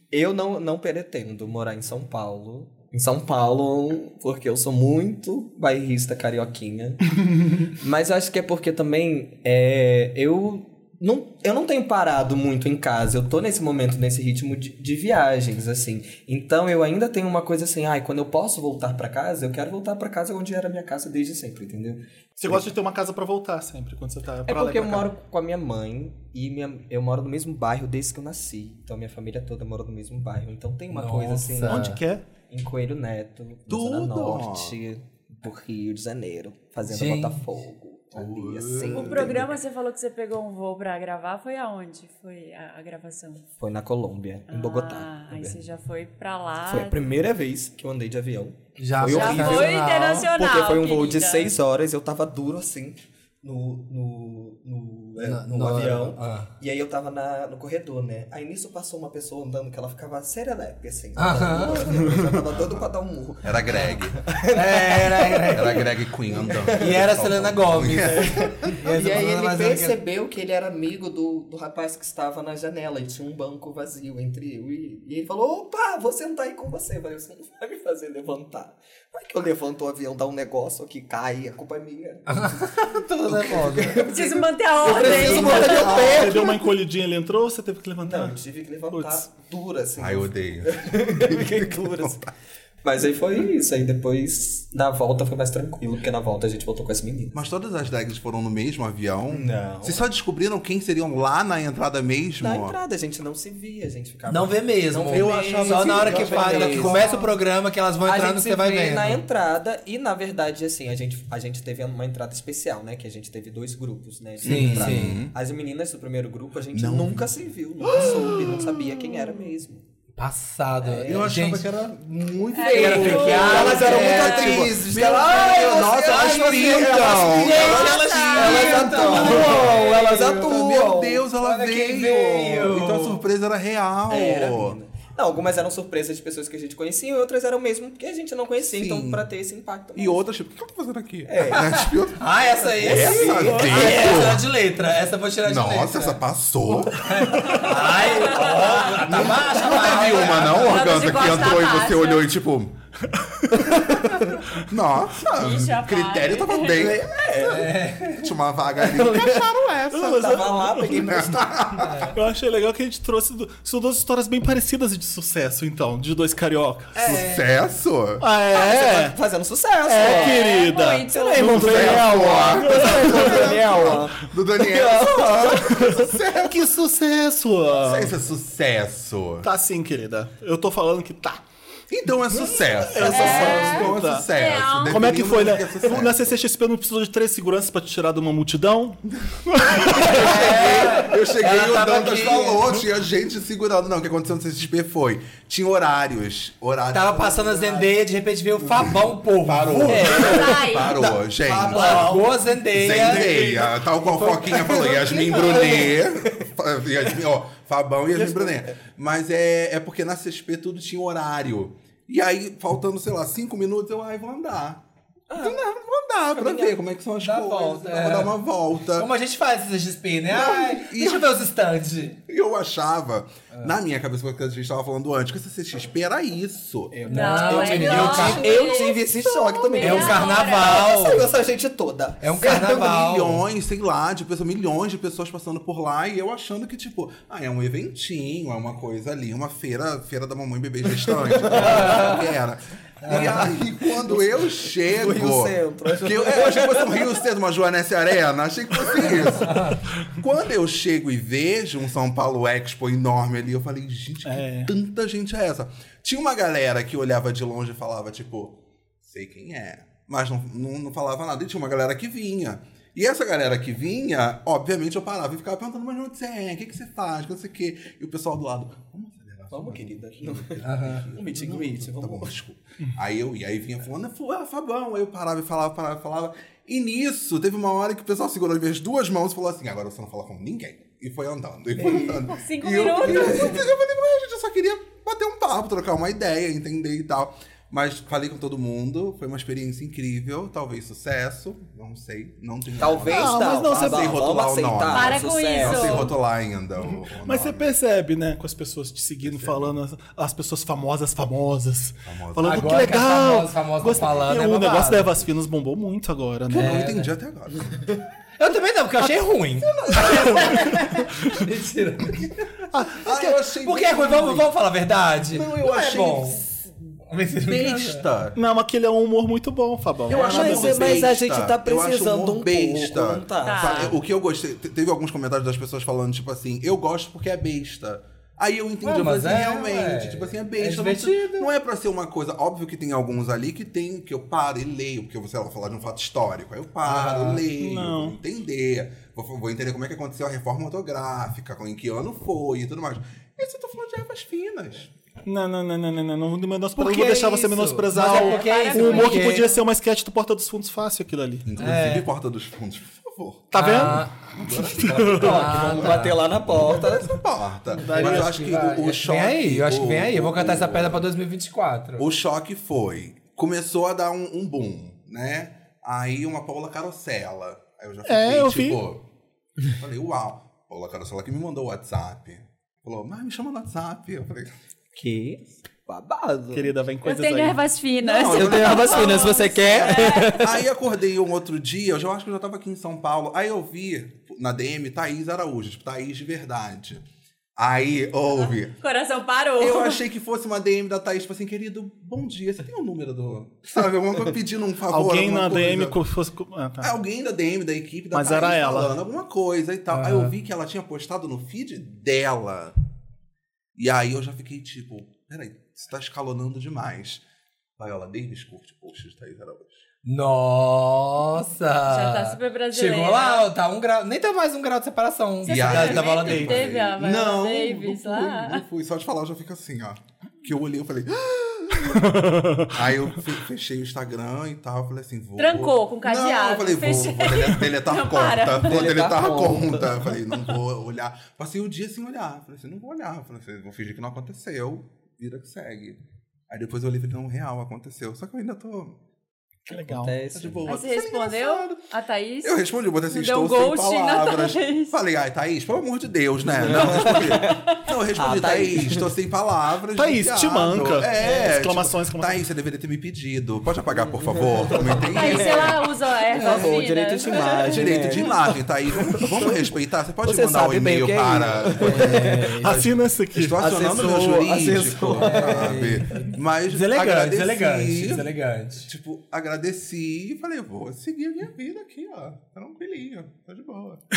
Eu não, não pretendo morar em São Paulo. Em São Paulo, porque eu sou muito bairrista carioquinha. Mas acho que é porque também é, eu, não, eu não tenho parado muito em casa. Eu tô nesse momento, nesse ritmo de, de viagens, assim. Então eu ainda tenho uma coisa assim, ai, quando eu posso voltar pra casa, eu quero voltar pra casa onde era a minha casa desde sempre, entendeu? Você gosta de ter uma casa pra voltar sempre, quando você tá É pra lá e porque pra eu cá. moro com a minha mãe e minha- eu moro no mesmo bairro desde que eu nasci. Então minha família toda mora no mesmo bairro. Então tem uma coisa assim. Nossa. Onde é? quer? Em Coelho Neto, na Zona Tudo! Norte do Rio de Janeiro, fazendo Gente. Botafogo. Ali, assim. O programa que você falou que você pegou um voo pra gravar foi aonde? Foi a, a gravação? Foi na Colômbia, em Bogotá. Ah, na aí você verdade. já foi pra lá. Foi a primeira vez que eu andei de avião. Já Foi Já horrível. foi internacional. Porque foi um voo de querida. seis horas, eu tava duro assim no, no, no, é, Na- no no- avião. ah. E aí eu tava na- no corredor, né? Aí nisso passou uma pessoa andando que ela ficava serelepe, assim. Aham. andando no avião. Eu já tava doido pra dar um murro. Era Greg. É, Era, era. Era Greg Queen então. andando. E era a um. Selena Gomes. E aí ele Mas era que- percebeu que ele era amigo do, do rapaz que estava na janela e tinha um banco vazio entre eu e, e ele falou: opa, vou sentar aí com você. Eu falei, você não vai me fazer levantar. Vai que eu levanto o avião, dá um negócio aqui, cai, a culpa é minha. Tudo nervosa. Preciso manter a ordem. preciso botar Ah, meu pé. Você deu uma encolhidinha, ele entrou, você teve que Não, levantar. eu tive que levantar Putz. dura, assim. Ai, eu odeio. Fiquei dura, assim. Mas aí foi isso. Aí depois, na volta, foi mais tranquilo, porque na volta a gente voltou com essa menina. Mas todas as drags foram no mesmo avião? Não. Vocês só descobriram quem seriam lá na entrada mesmo? Na entrada a gente não se via, a gente ficava. Não vê mesmo. Não vê eu mesmo. achava só na hora que, Eu faz, achava que mesmo. começa o programa que elas vão A entrando gente que se você vai vê vendo. na entrada e, na verdade, assim, a gente, a gente teve uma entrada especial, né? Que a gente teve dois grupos, né? de Sim, entrada. sim. As meninas do primeiro grupo, a gente nunca se viu, nunca soube, não sabia quem era mesmo. Passado. Eu achava Gente, que era muito É, era eu- fake, ah, elas eram muito é, atrizes. tipo, elas, meu "Ai, Deus, você- nossa, ai, elas é você- pintam. então. elas- Elas Elas pintam. atuam, elas atuam. Meu Deus, ela Olha quem veio. veio. Então a surpresa era real. Era, menina. Não, algumas eram surpresas de pessoas que a gente conhecia e outras eram mesmo que a gente não conhecia, Sim. então pra ter esse impacto. E mesmo. outras, tipo, o que eu tô fazendo aqui? É. tipo, eu- Ah, essa aí? Essa sim. tem- Ah, essa era de letra. Essa eu vou tirar de letra. Nossa, essa passou. Ai, ó, tá baixa, Não vai. teve uma, né? não, Organza, que gosta entrou e você fácil. olhou e tipo. Nossa, Ixi, o critério rapaz. tava bem. né? Tinha uma vaga ali. Encaixaram essa. tá Eu tava lá, peguei emprestado. Eu achei legal que a gente trouxe. do- São duas histórias bem parecidas e de sucesso, então, de dois cariocas. Sucesso? Ah, é? Fazendo sucesso. É, ó. querida. muito. Você não é irmão do Sucesso, Daniel, ó. ó. Você não é irmão do Daniel, ó. Do Daniel. Sucesso. Que sucesso! Isso é sucesso. Tá sim, querida. Eu tô falando que tá. Então é sucesso. É sucesso. Então é sucesso. Não. Definimos Como é que foi, né? o é sucesso. Na CCXP não precisou de três seguranças pra te tirar de uma multidão? Eu cheguei Ela e o tava Dantas aqui. falou, tinha gente segurando. Não, o que aconteceu no CXP foi. Tinha horários. Horários. Tava passando a Zendeia, de repente veio o Fabão, povo. Parou. Sai. É, Tá Parou, gente. Largou a Zendeia. Zendeia, tal qual Foquinha falou, Yasmin Brunet, Fa- Yasmin, ó, Fabão e Yasmin Brunet. Mas é, é porque na CSP tudo tinha horário. E aí, faltando, sei lá, cinco minutos, eu, ai, vou andar. Então, não, vou andar pra ver como é que são as Ah. Dá coisas. volta, vou é. dar uma volta. Como a gente faz esse XP, né? Ai, e- deixa eu ver os stands. E eu achava, Ah. na minha cabeça, porque a gente tava falando antes, que essa CSP era isso. Não, eu é tive, não. eu tive- Eu tive esse choque também. É um Meia carnaval. Saiu essa gente toda. É um Eram carnaval. milhões, sei lá, de pessoas, milhões de pessoas passando por lá e eu achando que, tipo, ah, é um eventinho, é uma coisa ali, uma feira, feira da mamãe bebê gestante. que era. E aí, quando eu chego. No Rio Centro. Que eu, é, eu achei que fosse um Rio Centro, uma Joanesse Arena, achei que fosse isso. Quando eu chego e vejo um São Paulo Expo enorme ali, eu falei, gente, que É. tanta gente é essa? Tinha uma galera que olhava de longe e falava, tipo, sei quem é. Mas não, não, não falava nada. E tinha uma galera que vinha. E essa galera que vinha, obviamente, eu parava e ficava perguntando, mas onde você é? O que, que você faz? Não sei o quê. E o pessoal do lado, vamos acelerar. um Vamos, querida. Aham. Um meet and greet, Tá bom, vamos. desculpa. Aí eu ia, aí vinha falando, "Fu- ah, Fabão. Aí eu parava e falava, parava e falava. E nisso, teve uma hora que o pessoal segurou as minhas duas mãos e falou assim: agora você não fala com ninguém. E foi andando. E foi andando. É, Cinco E eu- minutos. Eu, eu falei, ué, gente, eu só queria bater um papo, trocar uma ideia, entender e tal. Mas falei com todo mundo, foi uma experiência incrível, talvez sucesso, não sei, não tenho Talvez nada. Não, mas não, você tá tem bom, rotular vamos o nome. aceitar. Para com Sucesso. Não isso. sei rotular ainda. o- o Mas você nome. percebe, né? Com as pessoas te seguindo, falando, as, as pessoas famosas, famosas. Famosas. Falando Agora que que as legal. famosas, famosas falando, E é o babado. negócio da Evas Finas bombou muito agora, Eu não né? entendi até agora. Eu também não, porque eu achei ruim. tá Mentira. Ah, eu achei Por que é ruim? Vamos, vamos falar a verdade? Não, eu é achei bom. Mentira. besta. Não, aquele é um humor muito bom, Fabão. Eu acho um mas- humor mas a besta. gente tá Eu acho precisando humor um besta. pouco, não tá? Tá. Sabe, O que eu gostei, te- teve alguns comentários das pessoas falando, tipo assim, eu gosto porque é besta. Aí eu entendi, Ué, eu falei mas assim, é, realmente, ué. tipo assim, é É besta. não divertido. precisa- não é pra ser uma coisa. Óbvio que tem alguns ali que tem, que eu paro e leio, porque eu vou, sei lá, vou falar de um fato histórico. Aí eu paro, Ah, leio, não. vou entender. Vou, vou entender como é que aconteceu a reforma ortográfica, em que ano foi e tudo mais. Isso eu tô falando de ervas finas. Não, não, não, não, não, não. Não menosprezar. Por Eu que vou deixar isso? você menosprezar Mas é o, porque é isso, o humor porque- que podia ser uma sketch do Porta dos Fundos fácil, aquilo ali. Inclusive, É. Porta dos Fundos, por favor. Tá vendo? Ah, Vamos bater lá na porta. Essa porta. Mas eu acho que tá. vai. o, o choque. Vem aí, eu acho que vem aí. Eu vou cantar o- essa pedra pra 2024. O choque foi. Começou a dar um, um boom, né? Aí uma Paula Carosella. Aí eu já fiquei, É, eu vi. tipo. Falei, uau. Paula Carosella que me mandou o WhatsApp. Falou, mas me chama no WhatsApp. Eu falei, Que babado. Querida, vem Eu coisas tenho aí. ervas finas. É, Não, eu tenho a vacina, se você quer. Aí acordei um outro dia, eu já acho que eu já tava aqui em São Paulo. Aí eu vi na DM Thaís Araújo, tipo, Thaís de verdade. Aí, ouve. O coração parou. Eu achei que fosse uma DM da Thaís, tipo assim, querido, bom dia, você tem o número do. Sabe, alguma coisa pedindo um favor. Alguém alguma na coisa. É, DM co- fosse. co- Ah, tá. Alguém da DM, da equipe, da Mas Thaís era ela. É. falando alguma coisa e tal. Aí eu vi que ela tinha postado no feed dela. E aí eu já fiquei tipo, peraí, você tá escalonando demais. Viola Davis curte posts de Thaís Araújo. Nossa! Já tá super brasileira. Ah, Chegou lá, tá um grau. Nem tá mais um grau de separação. Você E sabe a- que da bola evento dele. teve a Viola não, Davis não fui, lá? Não fui, só de falar eu já fico assim, ó. Que eu olhei e falei... "Ah!" aí eu fe- fechei o Instagram e tal, falei assim, vou... Trancou com Não, cadeado, eu falei, vou, é, fechei. vou dele- deletar a Não, conta, para. vou deletar a Deletar a conta. Eu falei, não vou olhar. Passei o dia sem olhar, falei assim, não vou olhar, falei assim, vou fingir que não aconteceu. vida que segue. Aí depois eu olhei e falei, não, real, aconteceu. Só que eu ainda tô. Que legal. Acontece. Tá de boa. Aí você Isso é respondeu engraçado. a Thaís? Eu respondi, eu botei assim, Não deu estou sem ghosting na palavras. Thaís. Falei, ai, Thaís, pelo amor de Deus, né? Não, eu respondi. Não, eu respondi, Ah, Thaís. Thaís, estou sem palavras. Thaís, diabo. te manca. É. Exclamação, tipo, exclamação. Thaís, você deveria ter me pedido. Pode apagar, por favor? Não entendi. Thaís, ela usa ervas Acabou, finas. direito de imagem. É. Direito né? de imagem, Thaís. Vamos, vamos respeitar. Você pode Você mandar um sabe bem e-mail o que é para. Assina essa aqui. Estou acionando meu Assessor, jurídico, assessor. sabe? Mas Deselegante, agradeci, deselegante, deselegante. Tipo, agradeci e falei, vou seguir a minha vida aqui, ó. Tranquilinho, tá de boa.